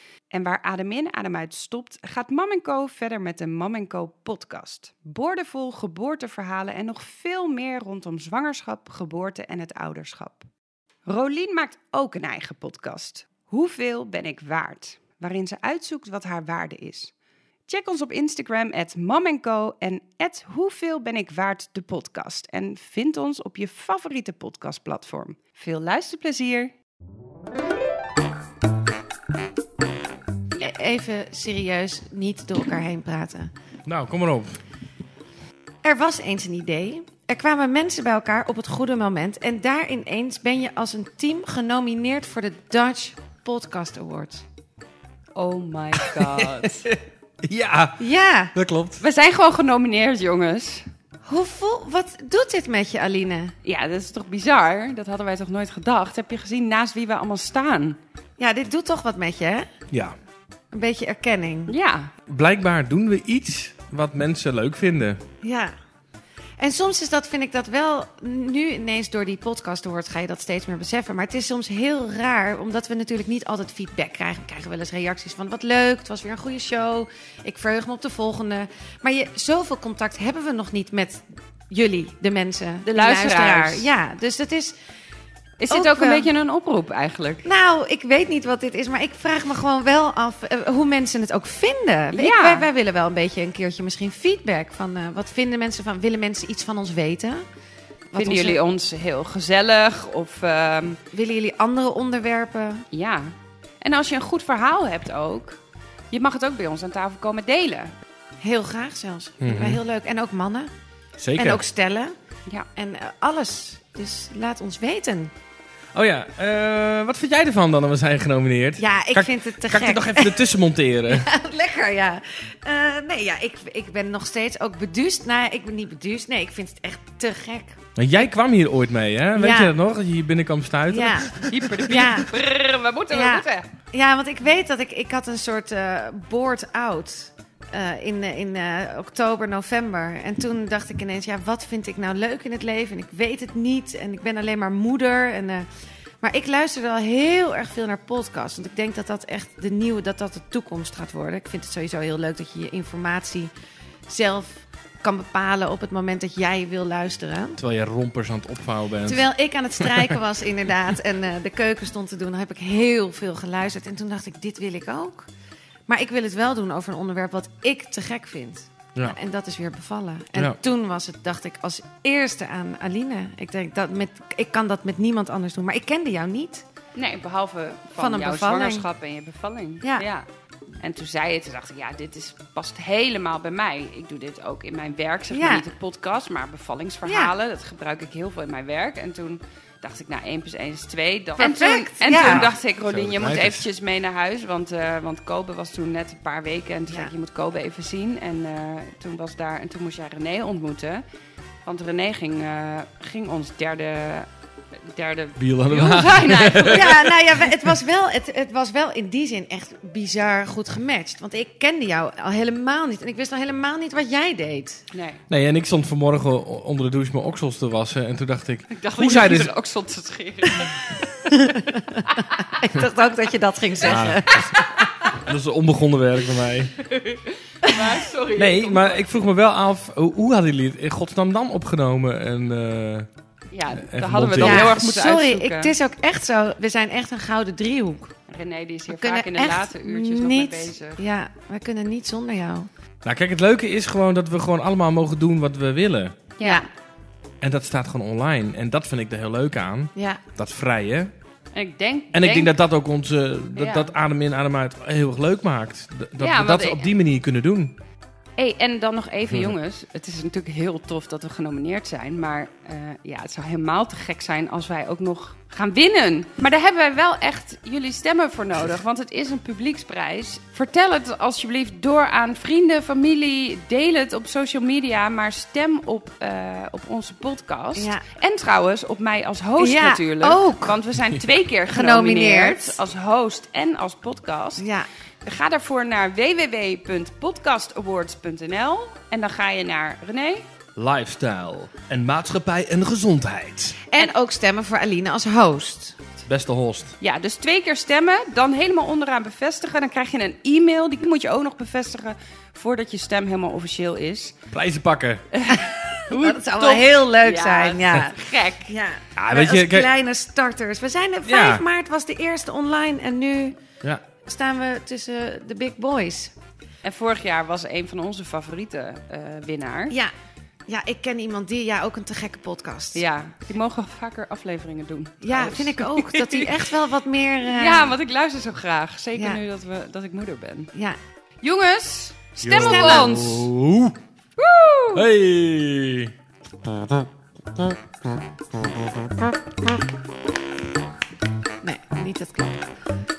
En waar Adem in, Adem uit stopt, gaat Mam en Co verder met de Mam en Co podcast. Boordevol geboorteverhalen en nog veel meer rondom zwangerschap, geboorte en het ouderschap. Rolien maakt ook een eigen podcast. Hoeveel ben ik waard? Waarin ze uitzoekt wat haar waarde is. Check ons op Instagram at mamenco en at hoeveel ben ik waard de podcast. En vind ons op je favoriete podcastplatform. Veel luisterplezier! E, Even serieus, niet door elkaar heen praten. Nou, kom maar op. Er was eens een idee. Er kwamen mensen bij elkaar op het goede moment. En daar ineens ben je als een team genomineerd voor de Dutch Podcast Award. Oh my god. Ja, Ja, dat klopt. We zijn gewoon genomineerd, jongens. hoe voel, wat doet dit met je, Aline? Ja, dat is toch bizar? Dat hadden wij toch nooit gedacht? Heb je gezien naast wie we allemaal staan? Ja, dit doet toch wat met je, hè? Ja. Een beetje erkenning. Ja. Blijkbaar doen we iets wat mensen leuk vinden. Ja. En soms is dat, vind ik dat wel, nu ineens door die podcast hoort, ga je dat steeds meer beseffen. Maar het is soms heel raar, omdat we natuurlijk niet altijd feedback krijgen. We krijgen wel eens reacties van, wat leuk, het was weer een goede show. Ik verheug me op de volgende. Maar je, zoveel contact hebben we nog niet met jullie, de mensen. De de luisteraars. Ja, dus dat is... Is dit ook, Ook eh, een wel. beetje een oproep eigenlijk? Nou, ik weet niet wat dit is, maar ik vraag me gewoon wel af eh, hoe mensen het ook vinden. Ik- Ja. wij, wij willen wel een beetje een keertje misschien feedback van eh, wat vinden mensen van, willen mensen iets van ons weten? Wat Vinden onze- jullie ons heel gezellig? Of ehm, willen jullie andere onderwerpen? Ja. En als je een goed verhaal hebt ook, je mag het ook bij ons aan tafel komen delen. Heel graag zelfs. Vinden wij Mhm. heel leuk. En ook mannen. Zeker. En ook stellen. Ja. En eh, alles. Dus laat ons weten. Oh ja, eh, wat vind jij ervan dan dat we zijn genomineerd? Ja, ik Kan ik- vind het te Kan ik gek. dit nog even ertussen monteren? Lekker, ja. Eh, nee, ja, ik, ik ben nog steeds ook beduust. Nou, ik ben niet beduust. Nee, ik vind het echt te gek. Want jij kwam hier ooit mee, hè? Weet Ja. je dat nog? Dat je hier binnen kwam stuiten? Ja. Hyper de Ja. Brrr, we moeten, we Ja. moeten. Ja, want ik weet dat ik, ik had een soort eh board out eh, in, eh, in eh, oktober, november. En toen dacht ik ineens, ja, wat vind ik nou leuk in het leven? En ik weet het niet. En ik ben alleen maar moeder. En, eh, maar ik luisterde al heel erg veel naar podcasts. Want ik denk dat dat echt de nieuwe, dat dat de toekomst gaat worden. Ik vind het sowieso heel leuk dat je je informatie zelf kan bepalen op het moment dat jij wil luisteren. Terwijl je rompers aan het opvouwen bent. Terwijl ik aan het strijken was, inderdaad, en eh, de keuken stond te doen, heb ik heel veel geluisterd. En toen dacht ik, dit wil ik ook. Maar ik wil het wel doen over een onderwerp wat ik te gek vind. Ja. En dat is weer bevallen. En Ja. toen was het, dacht ik, als eerste aan Aline. Ik denk, dat met, ik kan dat met niemand anders doen. Maar ik kende jou niet. Nee, behalve van, Van een jouw bevalling. zwangerschap en je bevalling. Ja. En toen zei je, toen dacht ik, ja, dit is, past helemaal bij mij. Ik doe dit ook in mijn werk, zeg Ja. maar niet de podcast, maar bevallingsverhalen. Dat gebruik ik heel veel in mijn werk. En toen dacht ik, nou, 1 plus 1 is 2. Dat... En, toen, Perfect, en ja. toen dacht ik, Rolien, dat je moet blijft het. eventjes mee naar huis. Want, eh, want Kobe was toen net een paar weken. En toen Ja. zei ik, je moet Kobe even zien. En, eh, toen was daar, en toen moest jij René ontmoeten. Want René ging, eh, ging ons derde... Derde Biel aan de wiel wagen. zijn eigenlijk. Ja, nou ja, het was, wel, het, het was wel in die zin echt bizar goed gematcht. Want ik kende jou al helemaal niet. En ik wist al helemaal niet wat jij deed. Nee. Nee, en ik stond vanmorgen o- onder de douche mijn oksels te wassen. En toen dacht ik, Ik dacht Hoe dat zij je dus- er ook stond te scheren. Ik dacht ook dat je dat ging zeggen. ah, dat is een onbegonnen werk bij mij. Maar sorry. Nee, maar ik vroeg me wel af, hoe, hoe hadden jullie het in godsnaam dan opgenomen? En, eh, Ja, daar Even hadden we monteren. dan Ja, heel erg moeten sorry, uitzoeken. ik, het is ook echt zo. We zijn echt een gouden driehoek. René die is We hier vaak in de echt late uurtjes nog mee niet, bezig. Ja, we kunnen niet zonder jou. nou kijk, het leuke is gewoon dat we gewoon allemaal mogen doen wat we willen. Ja, En dat staat gewoon online. En dat vind ik er heel leuk aan. ja. Dat vrije. En ik denk... En ik denk dat dat ook ons, eh, dat, Ja. dat adem in, adem uit heel erg leuk maakt. D- Dat Ja, we want dat ik- op die manier kunnen doen. Hey, en dan nog even, Hm. jongens. Het is natuurlijk heel tof dat we genomineerd zijn. Maar eh, ja, het zou helemaal te gek zijn als wij ook nog gaan winnen. Maar daar hebben wij wel echt jullie stemmen voor nodig. Want het is een publieksprijs. Vertel het alsjeblieft door aan vrienden, familie. Deel het op social media. Maar stem op, eh, op onze podcast. Ja. En trouwens op mij als host Ja, natuurlijk. ook. Want we zijn twee keer genomineerd. Genomineerd. Als host en als podcast. ja. Ga daarvoor naar www.podcastawards.nl en dan ga je naar René, lifestyle en maatschappij en gezondheid. En ook stemmen voor Aline als host. Beste host. Ja, dus twee keer stemmen, dan helemaal onderaan bevestigen. Dan krijg je een e-mail, die moet je ook nog bevestigen voordat je stem helemaal officieel is. Prijzen pakken. Dat zou wel heel leuk zijn, ja. Gek. Ja, Ja, Ah, Maar weet je, als kijk- kleine starters. We zijn er, 5 Ja. maart was de eerste online en nu Ja. staan we tussen de big boys. En vorig jaar was een van onze favoriete eh, winnaar. Ja, ja ik ken iemand die, ja, ook een te gekke podcast. Ja, die mogen vaker afleveringen doen. Ja, vind ik ook. Dat die echt wel wat meer... eh, Ja, want ik luister zo graag. Zeker Ja. nu dat, we, dat ik moeder ben. ja. Jongens, stem op Stemmen. ons! Oeh. Woe! Hey. Nee, niet dat klopt.